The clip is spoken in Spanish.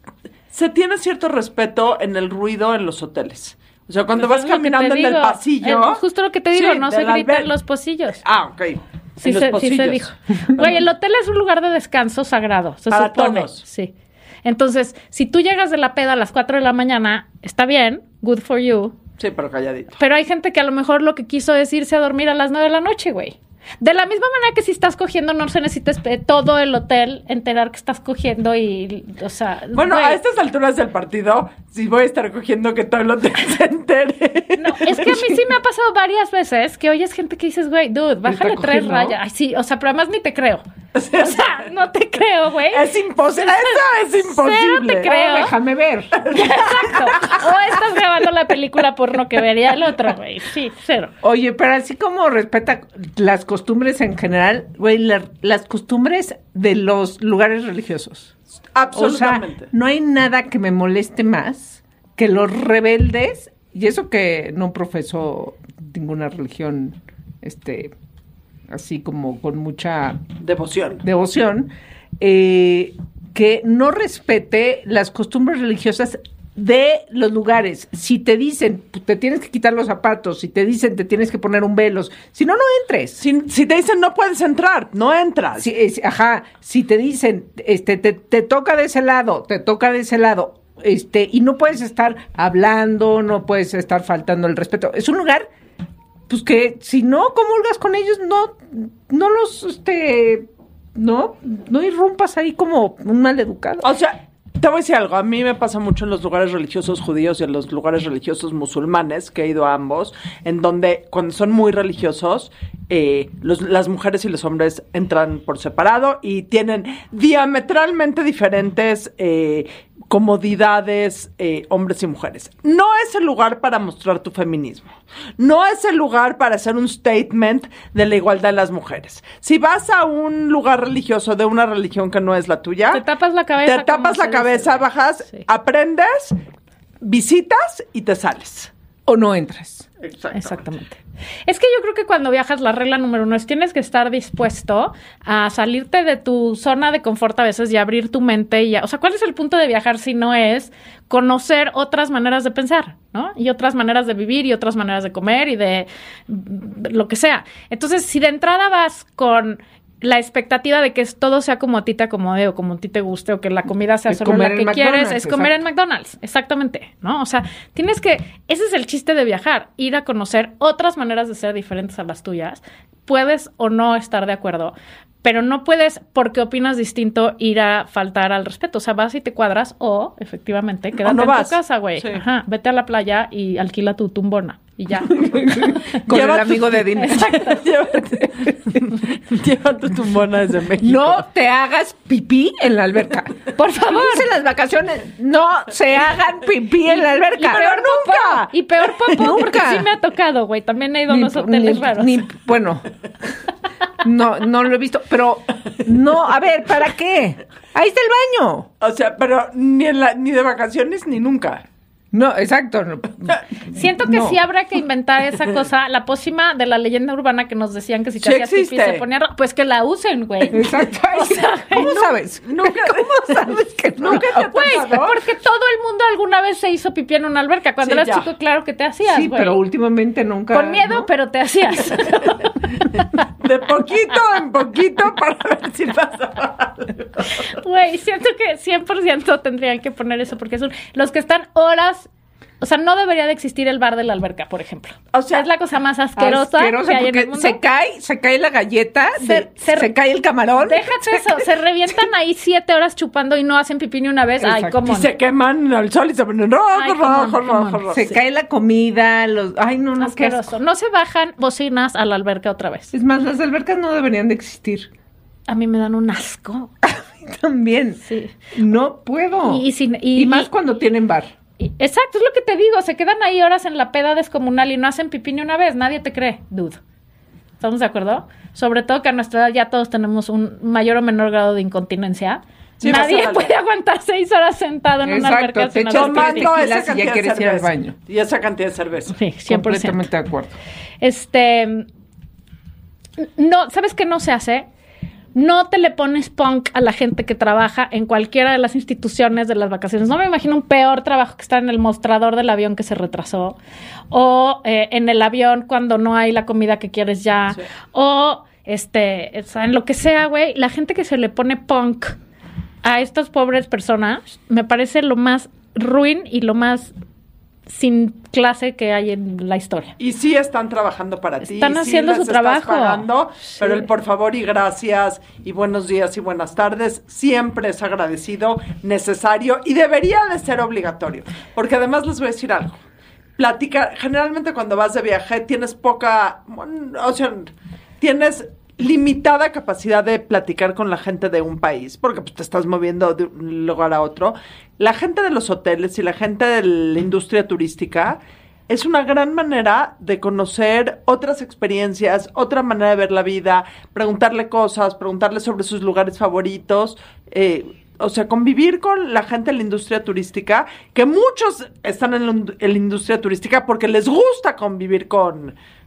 se tiene cierto respeto en el ruido en los hoteles. O sea, cuando Pues vas es lo que caminando te en el digo. pasillo. Es justo lo que te digo, Sí, no de se la gritan alber- los pocillos. Ah, ok. Sí en los se, sí pasillos. se dijo. Güey, el hotel es un lugar de descanso sagrado, se Para supone. todos. Sí. Entonces, si tú llegas de la peda a las 4 de la mañana, está bien, good for you, Sí, pero calladito. pero hay gente que a lo mejor lo que quiso es irse a dormir a las 9 de la noche, güey. De la misma manera que si estás cogiendo, no se necesita espe- todo el hotel enterar que estás cogiendo y, o sea... Bueno, güey. a estas alturas del partido, sí voy a estar cogiendo que todo el hotel se entere. No, es que a mí sí me ha pasado varias veces que oyes gente que dices, güey, dude, bájale tres cogiendo? rayas. Ay, sí, o sea, pero además ni te creo. O sea, no te creo, güey. Es imposible. Eso es imposible. te creo. Déjame ver. Exacto. O estás grabando la película porno que vería el otro, güey. Sí, cero. Oye, pero así como respeta las costumbres en general, güey, la- las costumbres de los lugares religiosos. Absolutamente. O sea, no hay nada que me moleste más que los rebeldes, y eso que no profeso ninguna religión, este, así como con mucha Devoción. devoción, eh, que no respete las costumbres religiosas de los lugares. Si te dicen, te tienes que quitar los zapatos, si te dicen, te tienes que poner un velo, si no, no entres. Si, si te dicen no puedes entrar, no entras. Si, es- eh, ajá, si te dicen, este, te, te toca de ese lado, te toca de ese lado, este, y no puedes estar hablando, no puedes estar faltando el respeto. Es un lugar, pues que si no comulgas con ellos, no, no los, este, no, no irrumpas ahí como un maleducado. O sea, te voy a decir algo. A mí me pasa mucho en los lugares religiosos judíos y en los lugares religiosos musulmanes, que he ido a ambos, en donde cuando son muy religiosos, eh, los- las mujeres y los hombres entran por separado y tienen diametralmente diferentes eh, comodidades eh, hombres y mujeres. No es el lugar para mostrar tu feminismo. No es el lugar para hacer un statement de la igualdad de las mujeres. Si vas a un lugar religioso de una religión que no es la tuya, Te tapas la cabeza, Ah, te tapas la como se cabeza, dice. bajas, Sí. aprendes, visitas y te sales. O no entras. Exactamente. Es que yo creo que cuando viajas, la regla número uno es tienes que estar dispuesto a salirte de tu zona de confort a veces y abrir tu mente. Y a- o sea, ¿cuál es el punto de viajar si no es conocer otras maneras de pensar, ¿no? Y otras maneras de vivir y otras maneras de comer y de mm, lo que sea. Entonces, si de entrada vas con la expectativa de que es- todo sea como a ti te acomode o como a ti te guste o que la comida sea De solo comer la en que quieres, McDonald's, es comer en McDonald's, exactamente, ¿no? O sea, tienes que, ese es el chiste de viajar, ir a conocer otras maneras de ser diferentes a las tuyas. Puedes o no estar de acuerdo, pero no puedes, porque opinas distinto, ir a faltar al respeto. O sea, vas y te cuadras o, efectivamente, quédate no en vas. tu casa, güey. Sí. Ajá, vete a la playa y alquila tu tumbona y ya. Con Lleva el tus- amigo de Dina. Llévate, lleva tu tumbona desde México. No te hagas pipí en la alberca. Por favor. Dicen las vacaciones. No se hagan pipí en la alberca. Y peor popó. Y peor popó, porque Nunca. sí me ha tocado, güey. También he ido a unos Ni- hoteles ni- raros. ni- bueno, no, no lo he visto, pero no, a ver, ¿para qué? Ahí está el baño. O sea, pero ni, en la- ni de vacaciones ni nunca. No, exacto. no. Siento que No. sí habrá que inventar esa cosa, la pócima de la leyenda urbana que nos decían que si te Sí hacías pipí existe. se ponía ro- pues que la usen, güey. Exacto. O sea, ¿Cómo sabes? Nunca, ¿Cómo sabes que no? nunca te ha Güey, pasado? porque todo el mundo alguna vez se hizo pipí en una alberca. Cuando Sí, eras ya. chico, claro que te hacías, Sí, güey. pero últimamente nunca. Con miedo, ¿no? pero te hacías. De poquito en poquito para ver si pasa. Güey, siento que 100% tendrían que poner eso porque son los que están horas... O sea, no debería de existir el bar de la alberca, por ejemplo. O sea, es la cosa más asquerosa, Asquerosa, que hay en el porque mundo. se cae, se cae la galleta, Se- de- se, se- cae el camarón. Déjate eso, se revientan ahí siete horas chupando y no hacen pipí ni una vez. Ay, Exacto. cómo Y se queman al sol y se ponen rojo, Ay, come on, rojo, come rojo, on. rojo. Se Sí. cae la comida, los. Ay, no, no, qué asco. Asqueroso. No se bajan bocinas a la alberca otra vez. Es más, las albercas no deberían de existir. A mí me dan un asco. También. Sí. No puedo. Y- y sin- y- Y más y- cuando tienen bar. Y- Exacto, es lo que te digo. Se quedan ahí horas en la peda descomunal y no hacen pipí ni una vez. Nadie te cree, dude. ¿Estamos de acuerdo? Sobre todo que a nuestra edad ya todos tenemos un mayor o menor grado de incontinencia. Sí, Nadie bastante. puede aguantar seis horas sentado en Exacto, una alberca te sin echas hacer pipí. tequila Tomando si esa ya cantidad de quieres ir al cerveza. baño. Y esa cantidad de cerveza. Sí, 100%. Completamente de acuerdo. Este. No, ¿sabes qué no se hace? No te le pones punk a la gente que trabaja en cualquiera de las instituciones de las vacaciones. No me imagino un peor trabajo que estar en el mostrador del avión que se retrasó, o eh, en el avión cuando no hay la comida que quieres ya, o este, o sea, en lo que sea, güey. La gente que se le pone punk a estas pobres personas me parece lo más ruin y lo más sin clase que hay en la historia. Y sí están trabajando para ti. Están y sí haciendo las su estás trabajo. pagando, Sí. Pero el por favor y gracias y buenos días y buenas tardes siempre es agradecido, necesario y debería de ser obligatorio. Porque además les voy a decir algo. Platica, generalmente cuando vas de viaje tienes poca, o sea, tienes limitada capacidad de platicar con la gente de un país, porque pues, te estás moviendo de un lugar a otro. La gente de los hoteles y la gente de la industria turística es una gran manera de conocer otras experiencias, otra manera de ver la vida, preguntarle cosas, preguntarle sobre sus lugares favoritos. eh, o sea, convivir con la gente de la industria turística, que muchos están en la, ind- en la industria turística porque les gusta convivir con